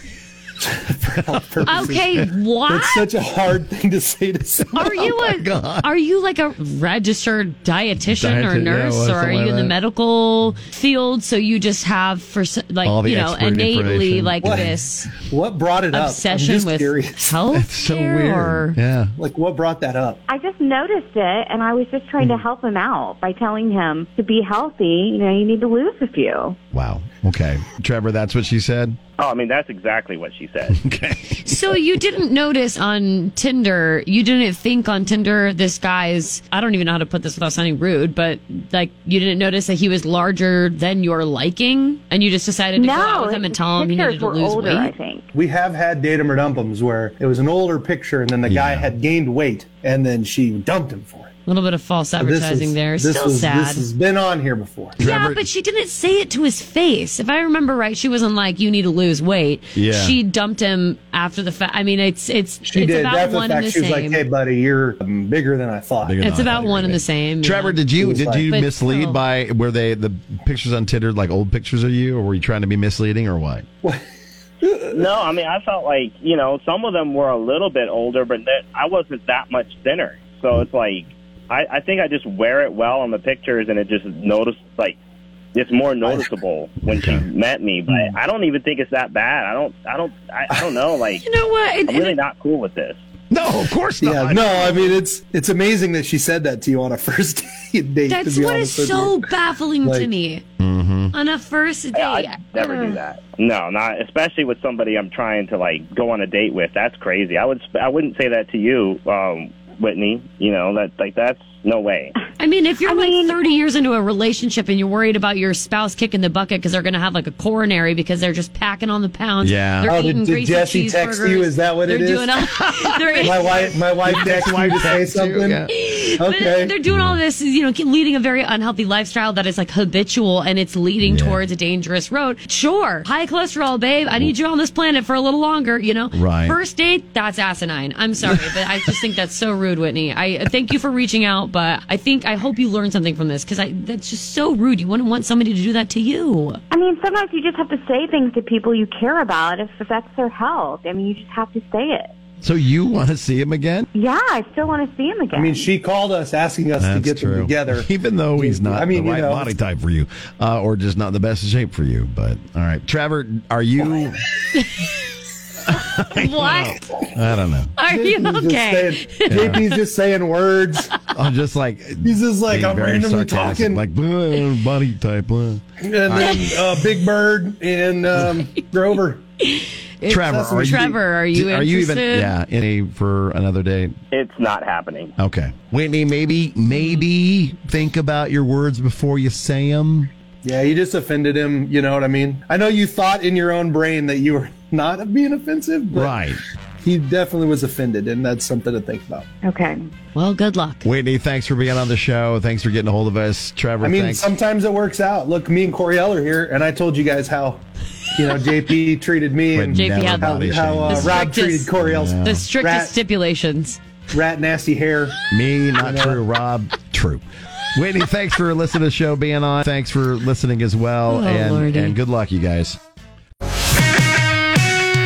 Okay, what? That's such a hard thing to say to Oh someone. Are you a are you like a registered dietitian or Dieti- yeah, nurse, well, or are something you like in the that. medical field? So you just have for s- like All the you know expert innately information. like What? this What brought it up? I'm obsession just with curious. health That's so weird. Yeah. Like, what brought that up? I just noticed it, and I was just trying Hmm. to help him out by telling him to be healthy. You know, you need to lose a few. Wow. Okay. Trevor, that's what she said. oh, I mean, that's exactly what she said. Okay. So you didn't notice on Tinder, you didn't think on Tinder this guy's I don't even know how to put this without sounding rude, but like you didn't notice that he was larger than your liking and you just decided to go out no, with him and tell him you pictures needed to were lose older, weight. I think. We have had datum or dumpums where it was an older picture, and then the guy Yeah. had gained weight, and then she dumped him for it. A little bit of false advertising is, there. This Still is, sad. This has been on here before. Yeah, but she didn't say it to his face. If I remember right, she wasn't like, "You need to lose weight." Yeah. she dumped him after the fact. I mean, it's it's She it's did. about After the one and fact, the she was like, same. "Hey, buddy, you're um, bigger than I thought." Bigger it's than I about thought one you and were. the same. Trevor, yeah. did you did like- you But mislead still. by were they the pictures on Tinder like old pictures of you, or were you trying to be misleading, or what? No, I mean, I felt like, you know, some of them were a little bit older, but that- I wasn't that much thinner. So it's like, I, I think I just wear it well on the pictures and it just notice like, it's more noticeable when she met me, but I don't even think it's that bad. I don't, I don't, I, I don't know. Like, You know what? It- I'm really not cool with this. No, of course Yeah, no, I mean it's it's amazing that she said that to you on a first date. to that's be what is honest with so you. baffling to Like- mm-hmm. me. On a first date, Yeah, I never Hmm. do that. No, not especially with somebody I'm trying to like go on a date with. That's crazy. I would, sp- I wouldn't say that to you, um, Whitney. You know that, like, that's no way. I mean, if you're I like mean- 30 years into a relationship and you're worried about your spouse kicking the bucket because they're going to have like a coronary because they're just packing on the pounds. Yeah. They're Oh, did- eating did greasy Jesse text you? cheeseburgers. Is that what they're it is? Doing all, they're My wife, my wife texted me to say texted you, something. yeah. But Okay, they're doing all this, you know, leading a very unhealthy lifestyle that is like habitual and it's leading Yeah. towards a dangerous road. Sure, high cholesterol, babe. I need you on this planet for a little longer, you know. Right. First date, that's asinine. I'm sorry, but I just think that's so rude, Whitney. I uh, thank you for reaching out, but I think I hope you learned something from this because I that's just so rude. You wouldn't want somebody to do that to you. I mean, sometimes you just have to say things to people you care about if, if that's their health. I mean, you just have to say it. So you want to see him again? Yeah, I still want to see him again. I mean, she called us asking us to get them together. Even though he's not I mean, the you right know. body type for you, uh, or just not the best shape for you. But all right, Trevor, are you? What? I don't know. Are you JP's okay? Just saying, JP's just saying words. I'm just like He's just like, being I'm very randomly sarcastic, talking. like "Uh, body type. uh." And then uh, Big Bird and um, Grover. Trevor, are you, Trevor, are you are you even interested? yeah in a for another date? It's not happening. Okay, Whitney, maybe maybe think about your words before you say them. Yeah, you just offended him. You know what I mean? I know you thought in your own brain that you were not being offensive, but Right. he definitely was offended, and that's something to think about. Okay. Well, good luck. Whitney, thanks for being on the show. Thanks for getting a hold of us. Trevor, I mean, thanks. sometimes it works out. Look, me and Coriel are here, and I told you guys how, you know, JP treated me and JP Never had- how, body how shame. uh, The Rob treated strictest- Coriel's The strictest Rat. stipulations. rat nasty hair. Me, not true. Rob, true. Whitney, thanks for listening to the show, being on. Thanks for listening as well. Oh, and, Lordy. and good luck, you guys.